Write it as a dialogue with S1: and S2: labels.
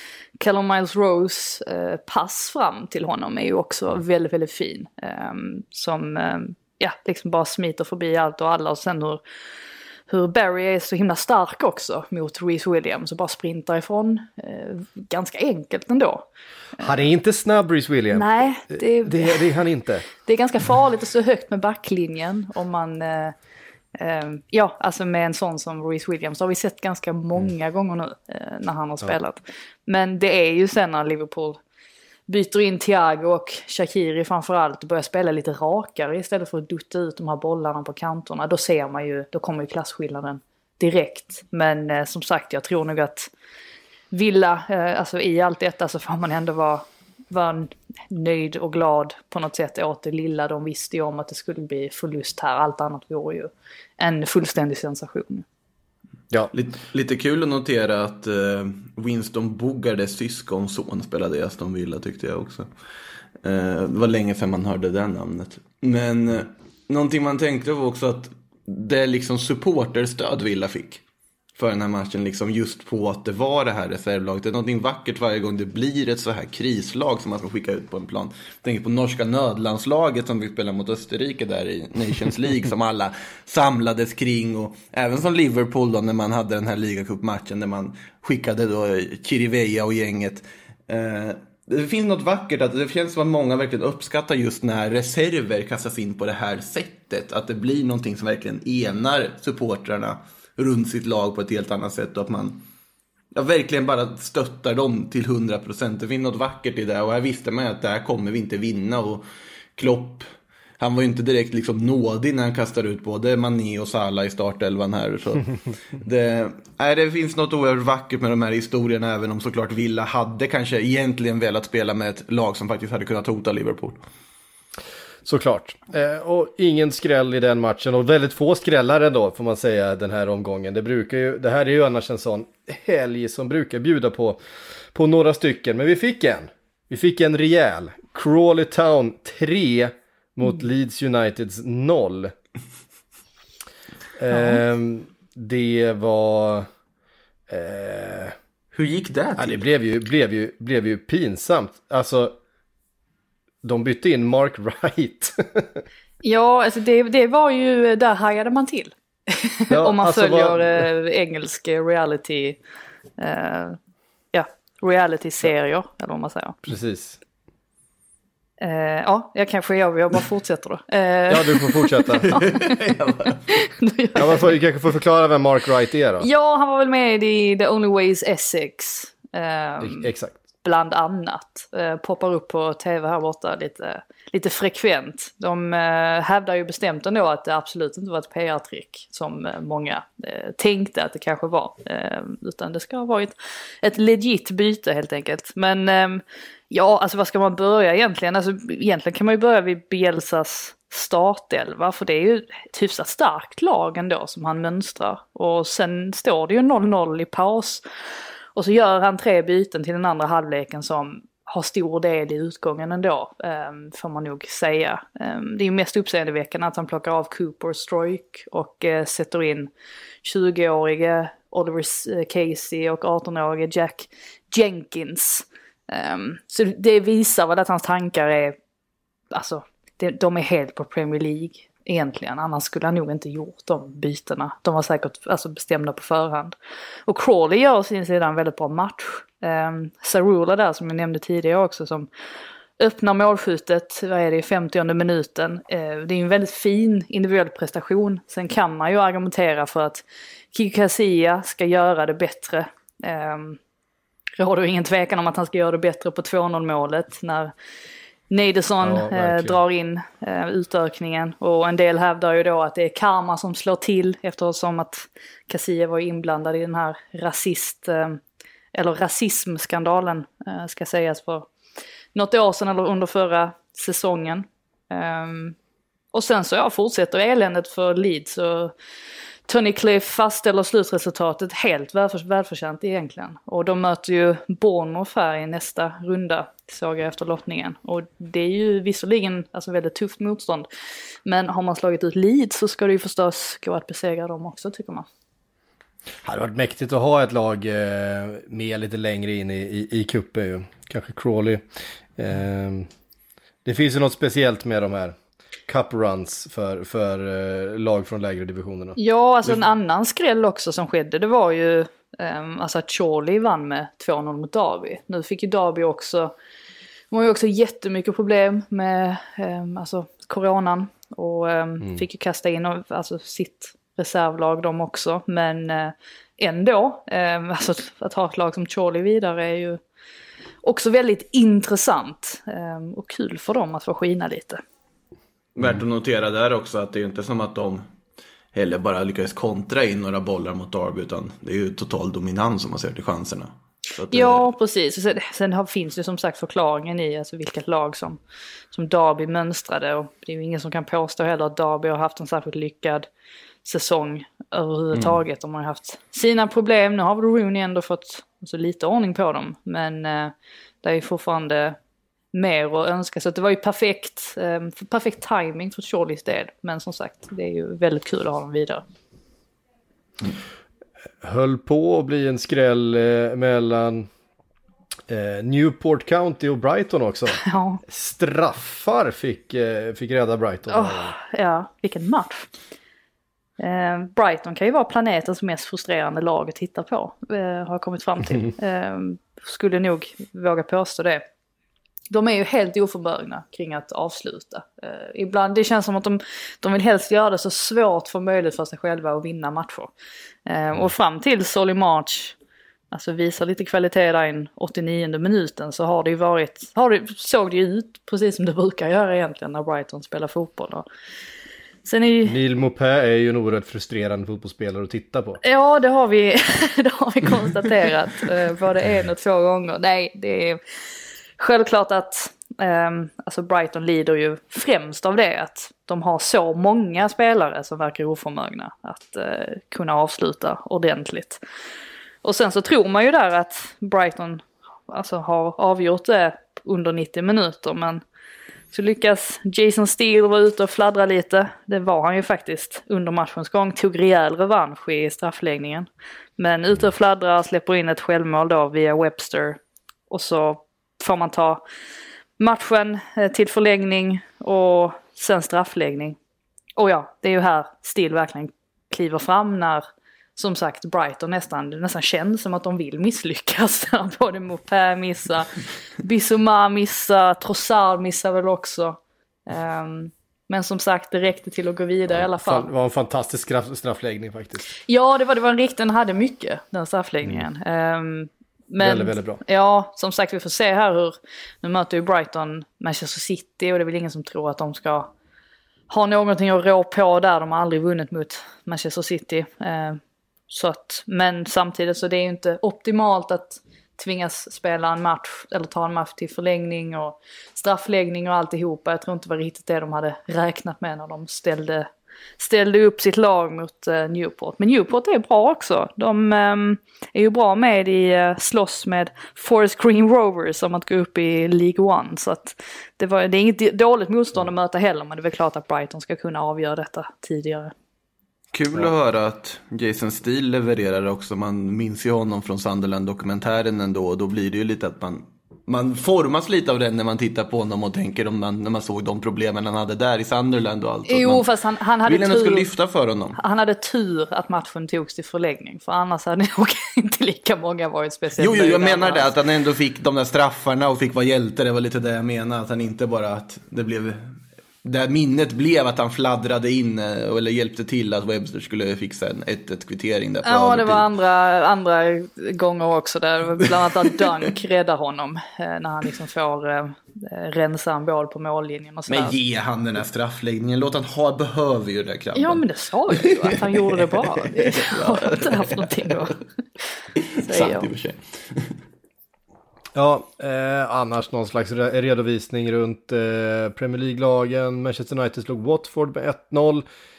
S1: Callum Miles Rose eh, pass fram till honom är ju också väldigt, väldigt fin. Eh, som, eh, ja, liksom bara smiter förbi allt och alla och sen hur hur Barry är så himla stark också mot Reese Williams och bara sprintar ifrån. Eh, ganska enkelt ändå.
S2: Han är inte snabb Reese Williams.
S1: Nej, det,
S2: det, det är han inte.
S1: Det är ganska farligt att stå högt med backlinjen om man eh, eh, ja, alltså med en sån som Reese Williams har vi sett ganska många mm. gånger nu eh, när han har spelat. Ja. Men det är ju sen när Liverpool byter in Thiago och Shakiri framförallt och börjar spela lite rakare istället för att dutta ut de här bollarna på kanterna. Då ser man ju, då kommer ju klasskillnaden direkt. Men eh, som sagt, jag tror nog att Villa, eh, alltså i allt detta så får man ändå vara, vara nöjd och glad på något sätt åt det lilla. De visste ju om att det skulle bli förlust här, allt annat vore ju en fullständig sensation.
S3: Ja. Lite, lite kul att notera att eh, Winston Bogardes syskonson spelade i Aston Villa tyckte jag också. Eh, det var länge sedan man hörde det namnet. Men eh, någonting man tänkte var också att det liksom supporterstöd Villa fick för den här matchen, liksom just på att det var det här reservlaget. Det är någonting vackert varje gång det blir ett så här krislag som man ska skicka ut på en plan. Jag tänker på norska nödlandslaget som vi spelade mot Österrike där i Nations League som alla samlades kring och även som Liverpool då när man hade den här ligacupmatchen där man skickade då Chiriveja och gänget. Eh, det finns något vackert, att det känns som att många verkligen uppskattar just när reserver kastas in på det här sättet. Att det blir någonting som verkligen enar supportrarna runt sitt lag på ett helt annat sätt och att man ja, verkligen bara stöttar dem till 100%. Det finns något vackert i det och här visste man att det här kommer vi inte vinna och Klopp han var ju inte direkt liksom nådig när han kastade ut både Mané och Salah i startelvan här. Så det, nej, det finns något oerhört vackert med de här historierna, även om såklart Villa hade kanske egentligen velat spela med ett lag som faktiskt hade kunnat hota Liverpool.
S2: Såklart. Eh, och ingen skräll i den matchen och väldigt få skrällar ändå får man säga den här omgången. Det, brukar ju, det här är ju annars en sån helg som brukar bjuda på, på några stycken. Men vi fick en. Vi fick en rejäl. Crawley Town 3 mot mm. Leeds Uniteds 0. eh, det var...
S3: Eh, Hur gick det till?
S2: Ja, det blev ju, blev, ju, blev ju pinsamt. Alltså de bytte in Mark Wright.
S1: ja, alltså det, det var ju, där hajade man till. Ja, Om man alltså följer var... äh, engelsk reality, äh, ja, reality-serier, eller vad man säger.
S2: Precis.
S1: Uh, ja, jag kanske jag, jag bara fortsätter då. Uh,
S2: ja, du får fortsätta. ja, man får, du kanske får förklara vem Mark Wright är då.
S1: Ja, han var väl med i The Only Ways Essex.
S2: Um, Exakt
S1: bland annat. Eh, poppar upp på tv här borta lite, lite frekvent. De eh, hävdar ju bestämt ändå att det absolut inte var ett PR-trick som eh, många eh, tänkte att det kanske var. Eh, utan det ska ha varit ett legit byte helt enkelt. Men ehm, ja, alltså vad ska man börja egentligen? Alltså egentligen kan man ju börja vid Bielsas startelva, för det är ju ett hyfsat starkt lag ändå som han mönstrar. Och sen står det ju 0-0 i paus. Och så gör han tre byten till den andra halvleken som har stor del i utgången ändå, um, får man nog säga. Um, det är ju mest uppseendeväckande att han plockar av Cooper Stroik och uh, sätter in 20-årige Oliver eh, Casey och 18-årige Jack Jenkins. Um, så det visar väl att hans tankar är, alltså, de är helt på Premier League egentligen. Annars skulle han nog inte gjort de bytena. De var säkert alltså, bestämda på förhand. Och Crawley gör å sin sida en väldigt bra match. Ehm, um, Sarula där som jag nämnde tidigare också som öppnar målskjutet, vad är det, i 50 minuten. Eh, det är en väldigt fin individuell prestation. Sen kan man ju argumentera för att Kikasia ska göra det bättre. Eh, råder ingen tvekan om att han ska göra det bättre på 2-0 målet när Nederson
S2: Ja,
S1: eh, drar in eh, utökningen och en del hävdar ju då att det är karma som slår till eftersom att Casilla var inblandad i den här rasist, eh, eller rasismskandalen eh, ska sägas för något år sedan eller under förra säsongen. Ehm, och sen så ja, fortsätter eländet för Leeds och Tony Cliff fastställer slutresultatet helt välför, välförtjänt egentligen. Och de möter ju Bournemouth här i nästa runda, såg jag efter lottningen. Och det är ju visserligen alltså, väldigt tufft motstånd. Men har man slagit ut Leeds så ska det ju förstås gå att besegra dem också tycker man.
S2: Det hade varit mäktigt att ha ett lag eh, med lite längre in i, i, i kuppen ju. Kanske Crawley. Eh, det finns ju något speciellt med de här cup runs för, för eh, lag från lägre divisionerna.
S1: Ja, alltså en annan skräll också som skedde, det var ju um, alltså att Chorley vann med 2-0 mot Derby. Nu fick ju Derby också, de har ju också jättemycket problem med um, alltså, coronan och um, fick ju kasta in alltså, sitt reservlag de också. Men uh, ändå, um, alltså, att ha ett lag som Chorley vidare är ju också väldigt intressant och kul för dem att få skina lite.
S3: Värt att notera där också att det är ju inte som att de heller bara lyckades kontra in några bollar mot Derby utan det är ju total dominans om man ser till chanserna. Det-
S1: Ja, precis. Sen, sen har, finns det som sagt förklaringen i alltså vilket lag som, som Derby mönstrade. Och det är ju ingen som kan påstå heller att Derby har haft en särskilt lyckad säsong överhuvudtaget. De har haft sina problem. Nu har väl Rooney ändå fått alltså, lite ordning på dem. Men eh, det är ju fortfarande mer att önska. Så det var ju perfekt, eh, perfekt timing för Charlies del. Men som sagt, det är ju väldigt kul att ha dem vidare.
S2: Höll på att bli en skräll eh, mellan eh, Newport County och Brighton också.
S1: Ja,
S2: Straffar fick, eh, fick rädda Brighton.
S1: Åh, ja, vilken match. Eh, Brighton kan ju vara planetens mest frustrerande lag att titta på, eh, har jag kommit fram till. Eh, skulle nog våga påstå det. De är ju helt oförmögna kring att avsluta. Eh, ibland, det känns som att de, de vill helst göra det så svårt som möjligt för sig själva att vinna matcher. Eh, och fram till Solly March alltså visar lite kvalitet där i den 89 minuten så har det ju varit, har det, såg det ju ut precis som det brukar göra egentligen när Brighton spelar fotboll. Och sen är ju,
S2: Neil Maupin är ju en oerhört frustrerande fotbollsspelare att titta på.
S1: ja det har vi, det har vi konstaterat eh, både en och två gånger. Nej, det är självklart att ehm, alltså Brighton lider ju främst av det att de har så många spelare som verkar oförmögna att eh, kunna avsluta ordentligt. Och sen så tror man ju där att Brighton alltså, har avgjort det under 90 minuter men så lyckas Jason Steele vara ute och fladdra lite. Det var han ju faktiskt under matchens gång. Tog rejäl revansch i straffläggningen. Men ute och fladdrar, släpper in ett självmål då via Webster. Och så får man ta matchen eh, till förlängning och sen straffläggning. Och ja, det är ju här Steele verkligen kliver fram när som sagt Brighton nästan, det nästan känns som att de vill misslyckas. Både Mopé missar, Bissouma missar, Trossard missar väl också. Ehm, men som sagt, det räckte till att gå vidare i alla fall.
S2: Det var en fantastisk straff, straffläggning faktiskt.
S1: Ja, det var, det var en riktig, den hade mycket, den straffläggningen. Ehm, men,
S2: Väldigt, väldigt bra.
S1: Ja, som sagt vi får se här hur, nu möter ju Brighton Manchester City och det är väl ingen som tror att de ska ha någonting att rå på där. De har aldrig vunnit mot Manchester City. Ehm, så att, men samtidigt så det är ju inte optimalt att tvingas spela en match eller ta en match till förlängning och straffläggning och alltihopa. Jag tror inte det var riktigt det de hade räknat med när de ställde, ställde upp sitt lag mot eh, Newport. Men Newport är bra också. De ehm, är ju bra med i uh, slåss med Forest Green Rovers om att gå upp i League One. Så att det, var, det är inget dåligt motstånd att möta heller men det är väl klart att Brighton ska kunna avgöra detta tidigare.
S3: Kul att höra att Jason Steele levererar också. Man minns ju honom från Sunderland-dokumentären ändå. Och då blir det ju lite att man man formas lite av den när man tittar på honom och tänker om man, när man såg de problemen han hade där i Sunderland och allt.
S1: Jo,
S3: man
S1: fast han, han hade tur.
S3: ska lyfta för honom.
S1: Han hade tur att matchen togs till förlängning. För annars hade nog inte lika många varit speciellt
S3: Jo, jo, jag menar det, att han ändå fick de där straffarna och fick vara hjälte. Det var lite det jag menade, att han inte bara att det blev... Det här minnet blev att han fladdrade in eh, eller hjälpte till att Webster skulle fixa en 1-1 kvittering där
S1: Ja, det var andra, andra gånger också där. Bland annat att Dunk räddar honom. eh, När han liksom får eh, rensa en boll på mållinjen och sådär.
S3: Men ge han den här straffläggningen, låt han ha, behöver ju det där krabben.
S1: Ja men det sa jag ju att han gjorde det bra. Jag har inte haft någonting att säga
S3: Sant i och för sig.
S2: Ja, eh, annars någon slags re- redovisning runt eh, Premier League-lagen. Manchester United slog Watford med 1-0.